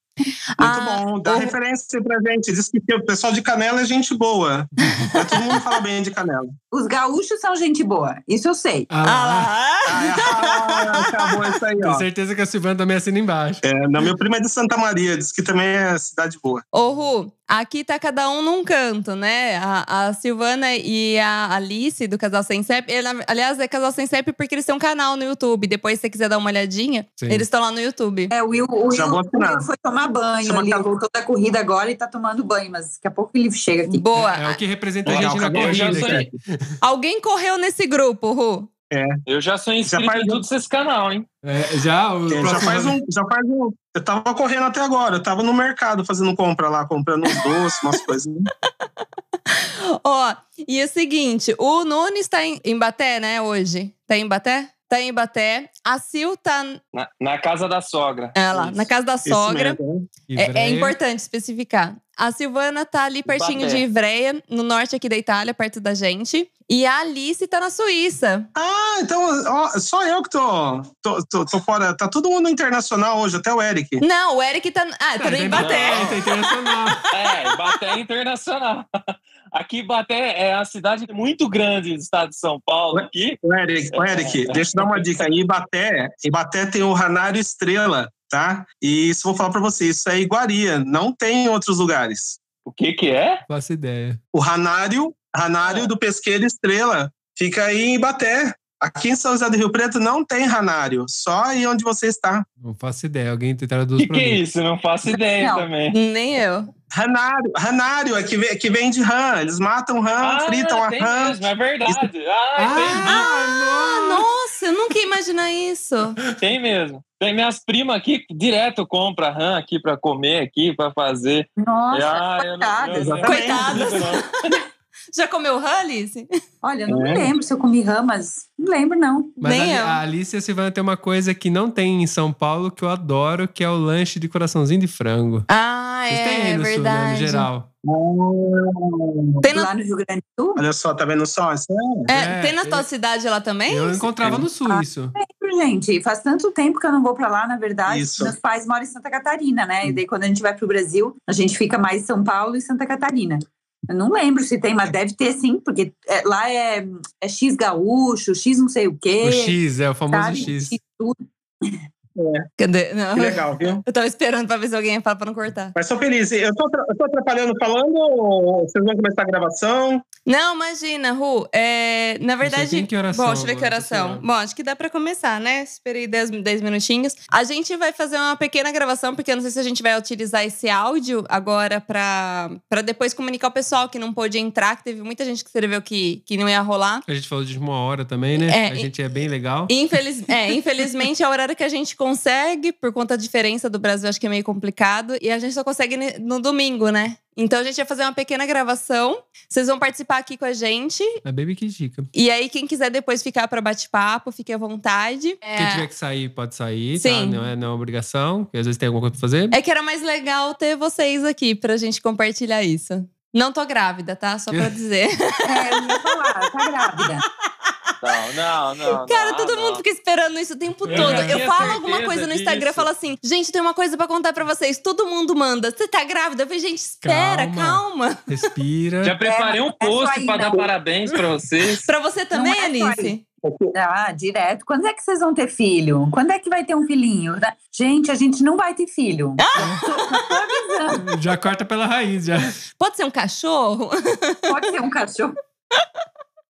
Muito Ah, bom. Dá o- referência pra gente. Diz que o pessoal de Canela é gente boa. Mas todo mundo fala bem de Canela. Os gaúchos são gente boa, isso eu sei. Ah, lá. Ah, lá. Ah, é. Ah, acabou isso aí, Tenho ó. certeza que a Silvana também assina embaixo. É, não, meu primo é de Santa Maria, diz que também é cidade boa. Ô, Ru, aqui tá cada um num canto, né? A, a Silvana e a Alice do Casal Sem CEP. Ele, na- aliás, é Casal Sem CEP porque eles têm um canal no YouTube. Depois, se você quiser dar uma olhadinha, Sim. eles estão lá no YouTube. É, o Will, o Já Will, vou o assinar. Will foi tomar banho Chama ali, Cadu. voltou da corrida agora e tá tomando banho, mas daqui a pouco ele chega aqui. Boa. É o que representa a Legal, gente na acabou. Eu já corrida. né? sou, aqui. Alguém correu nesse grupo, Ru. eu já sou inscrito faz em um- todos esses canal, hein? É, já, o É, já próximo- faz um, já faz um. Eu tava correndo até agora, eu tava no mercado fazendo compra lá, comprando uns doces, umas coisas. Ó, e é o seguinte, o Nunes tá em, em Baté, né, hoje? Tá em Baté? Tá em Baté. A Sil tá Na, na casa da sogra. é lá, Isso. na casa da Esse sogra. merda, né? É, é Ivreia. importante especificar. A Silvana tá ali pertinho Baté. de Ivreia, no norte aqui da Itália, perto da gente. E a Alice tá na Suíça. Ah, então ó, só eu que tô, tô, tô, tô fora. Tá todo mundo internacional hoje, até o Eric. Não, o Eric tá. Ah, tá em Baté. Tá internacional. É, Baté é internacional. Aqui, Baté é a cidade muito grande do estado de São Paulo. Aqui, O Eric, o Eric, deixa eu dar uma dica. Em Ibaté, Ibaté tem o Ranário Estrela, tá? E isso eu vou falar pra vocês, isso é iguaria, não tem em outros lugares. o que que é? Faço ideia. O Ranário, Ranário do Pesqueiro Estrela, fica aí em Ibaté. Aqui em São José do Rio Preto não tem Ranário, só aí onde você está. Não faço ideia. Alguém traduz O que pra que é mim. isso? Não faço ideia Não. também. Nem eu. Ranário, Ranário é que vem, que vem de rã, eles matam rã, fritam a Ah, tem rã. mesmo, é verdade. Ah, Ah, nossa, eu nunca ia imaginar isso. tem, tem mesmo. Tem minhas primas aqui, direto compra rã aqui pra comer, aqui pra fazer. Nossa, Ah, eu não- eu não- eu não Coitadas. acredito, não. Já comeu rã, Alice? olha, eu não É. me lembro se eu comi rã, mas não lembro, não. Mas ah, Nem a, eu. a Alice e a Silvana tem uma coisa que não tem em São Paulo que eu adoro, que é o lanche de coraçãozinho de frango. Ah, Vocês têm é, aí no sul, né, no verdade. geral. Ah. Tem no Lá no Rio Grande do Sul? Olha só, tá vendo só? Isso é- É, É, tem na tua eu- cidade lá também? Eu encontrava no sul Ah. isso. Lembro, gente. Faz tanto tempo que eu não vou pra lá, na verdade. Isso. Meus pais moram em Santa Catarina, né? E daí quando a gente vai pro Brasil, a gente fica mais em São Paulo e Santa Catarina. Eu não lembro se tem, mas deve ter sim, porque é- lá é, é X gaúcho, X não sei o quê. O X, é o famoso sabe? X. tudo. Cadê? Não. que legal, viu? Eu tava esperando pra ver se alguém ia falar pra não cortar. Mas sou feliz. Eu tô, atra- eu tô atrapalhando falando ou vocês vão começar a gravação? Não, imagina, Ru. é, na sei verdade. nem que oração Bom, deixa eu ver que agora, tô oração. esperando. Bom, acho que dá pra começar, né? Esperei 10 minutinhos. A gente vai fazer uma pequena gravação, porque eu não sei se a gente vai utilizar esse áudio agora pra, pra depois comunicar o pessoal que não pôde entrar, que teve muita gente que escreveu que, que não ia rolar. A gente falou de uma hora também, né? É, a e- gente é bem legal. Infeliz- é, infelizmente, é o horário que a gente consegue, por conta da diferença do Brasil, acho que é meio complicado. E a gente só consegue ne- no domingo, né? Então a gente vai fazer uma pequena gravação. Vocês vão participar aqui com a gente. A Baby que dica. E aí, quem quiser depois ficar pra bate-papo, fique à vontade. Quem É, tiver que sair, pode sair, tá? Sim. Não é, não é obrigação. porque Às vezes tem alguma coisa pra fazer. é que era mais legal ter vocês aqui pra gente compartilhar isso. Não tô grávida, tá? Só pra dizer. É, eu ia falar, tá grávida. Não, não, Tá não. Cara, não, todo não. mundo fica esperando isso o tempo Eu todo. já Eu tinha falo alguma certeza coisa no Instagram, disso. falo assim: gente, tem uma coisa pra contar pra vocês. Todo mundo manda. Você tá grávida? Eu falei, gente, espera, Calma. calma. Respira. Já preparei um é só post aí, pra dar não. parabéns pra vocês. Pra você também, é só Alice? Ah, direto. Quando é que vocês vão ter filho? Quando é que vai ter um filhinho? né? Gente, a gente não vai ter filho. Já corta pela raiz, já. Pode ser um cachorro? Pode ser um cachorro.